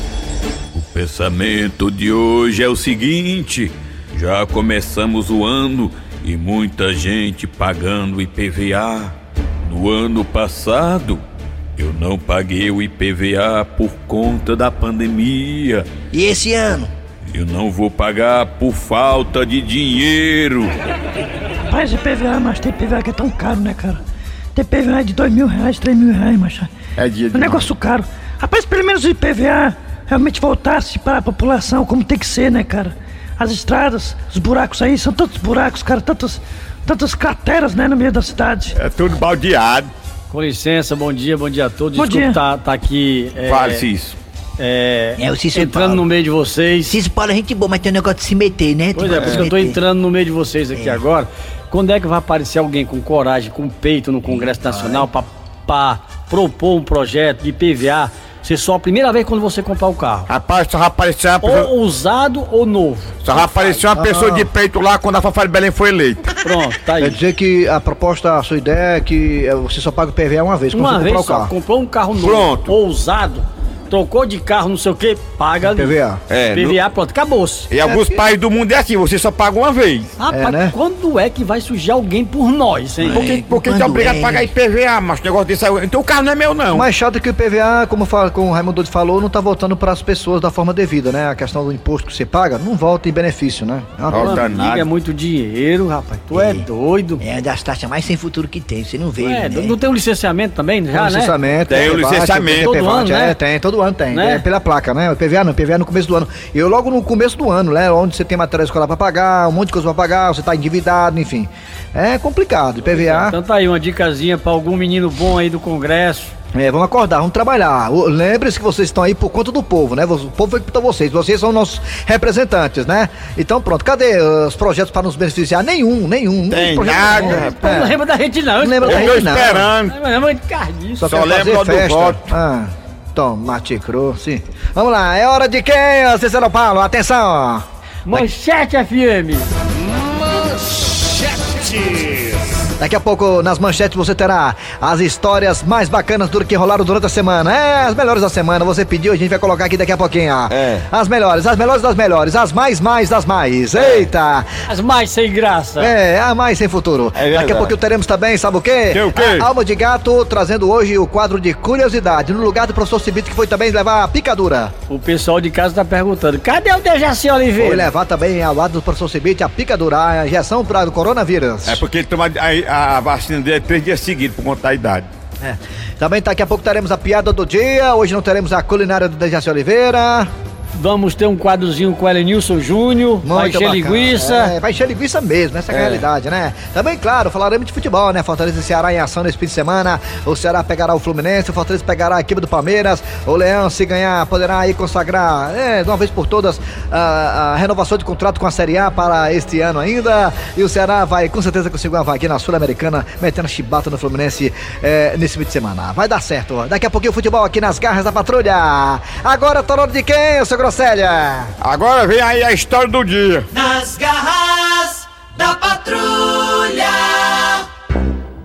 O pensamento de hoje é o seguinte: já começamos o ano e muita gente pagando IPVA. No ano passado, eu não paguei o IPVA por conta da pandemia. E esse ano? Eu não vou pagar por falta de dinheiro. Rapaz, é PVA, mas tem PVA que é tão caro, né, cara? Tem PVA de dois mil reais, três mil reais, mas É dia de um negócio caro. Rapaz, pelo menos o IPVA realmente voltasse para a população como tem que ser, né, cara? As estradas, os buracos aí, são tantos buracos, cara, tantas, tantas crateras, né, no meio da cidade. É tudo baldeado. Com licença, bom dia, bom dia a todos. Bom Desculpa dia. estar aqui é, Fale isso. é, É, o Cícero entrando Paulo. no meio de vocês. Cícero Paulo é gente boa, mas tem um negócio de se meter, né? Tem Pois é, negócio por de isso se que eu tô meter. É. entrando no meio de vocês aqui agora. Quando é que vai aparecer alguém com coragem, com peito no Congresso Nacional para propor um projeto de PVA ser só a primeira vez quando você comprar o carro? Rapaz, só vai aparecer uma pessoa, Ou usado ou novo. só vai aparecer Ah, uma pessoa de peito lá quando a Fafá de Belém foi eleita. Pronto, tá Quer aí. dizer que a proposta, a sua ideia é que eh, você só paga o PVA uma vez, quando Uma você vez comprar o só, carro. comprou um carro novo, Pronto. ou usado, trocou de carro, não sei o que, paga ali. PVA. É, PVA, pronto, acabou-se. E alguns países do mundo é assim, você só paga uma vez. Rapaz, É, né? quando é que vai surgir alguém por nós, hein? Porque, porque quando tá obrigado é? a pagar IPVA, mas o negócio desse aí. Então o carro não é meu, não. Mais chato é que o IPVA, como, fala, como o Raimundo Doido falou, não tá voltando para as pessoas da forma devida, né? A questão do imposto que você paga não volta em benefício, né? É uma Volta Amigo, nada. é muito dinheiro, rapaz. Tu é, doido. É uma das taxas mais sem futuro que tem, você não vê, É, né? não tem o licenciamento também, Tem já, o né? licenciamento, Tem o é, rebate, licenciamento. tem Todo rebate, ano, é, né? tem, todo ano tem, Né? é pela placa, né? O PVA não, PVA no começo do ano. E eu logo no começo do ano, né? Onde você tem matéria escolar pra pagar, um monte de coisa pra pagar, você tá endividado, enfim. É complicado, IPVA. Então tá aí uma dicasinha pra algum menino bom aí do Congresso. É, vamos acordar, vamos trabalhar. O- Lembre-se que vocês estão aí por conta do povo, né? O povo foi para vocês, vocês são nossos representantes, né? Então pronto, cadê os projetos pra nos beneficiar? Nenhum, nenhum. Tem Projeto nada, nenhum. rapaz. Não É. lembra da gente não. Não lembra da Eu tô gente, não. esperando. Não lembra de Carlinhos. É. Só, Só quer lembro fazer do festa. voto. Ah, tomate cru, sim. Vamos lá, é hora de quem, ô Cícero Paulo? Atenção! Manchete FM. Daqui a pouco, nas manchetes, você terá as histórias mais bacanas do que rolaram durante a semana. É, as melhores da semana. Você pediu, a gente vai colocar aqui daqui a pouquinho. ó. É. As melhores, as melhores das melhores, as mais, mais das mais. É. Eita! As mais sem graça. É, a mais sem futuro. É verdade. Daqui a pouco teremos também, sabe o quê? Que o quê? A Alma de Gato trazendo hoje o quadro de curiosidade, no lugar do professor Cibito, que foi também levar a picadura. O pessoal de casa tá perguntando, cadê o Dejaci Vou Oliveira? levar também ao lado do professor Cibite a picadura, a injeção para o coronavírus. É porque ele toma a, a- a vacina dele três dias seguidos, por conta da idade. É. Também daqui a pouco teremos a piada do dia. Hoje não teremos a culinária do Dejaci Oliveira. Vamos ter um quadrozinho com o Elenilson Júnior, vai encher bacana. linguiça. É, vai encher linguiça mesmo, essa é a realidade, né? Também, claro, falaremos de futebol, né? Fortaleza e Ceará em ação nesse fim de semana. O Ceará pegará o Fluminense, o Fortaleza pegará a equipe do Palmeiras. O Leão, se ganhar, poderá aí consagrar, é, de uma vez por todas, a, a renovação de contrato com a Série A para este ano ainda. E o Ceará vai com certeza conseguir uma vaguinha na Sul-Americana, metendo chibata no Fluminense é, nesse fim de semana. Vai dar certo. Daqui a pouquinho o futebol aqui nas garras da patrulha. Agora tá na hora de quem, seu Márcio Grosselha. Agora vem aí a história do dia. Nas garras da patrulha.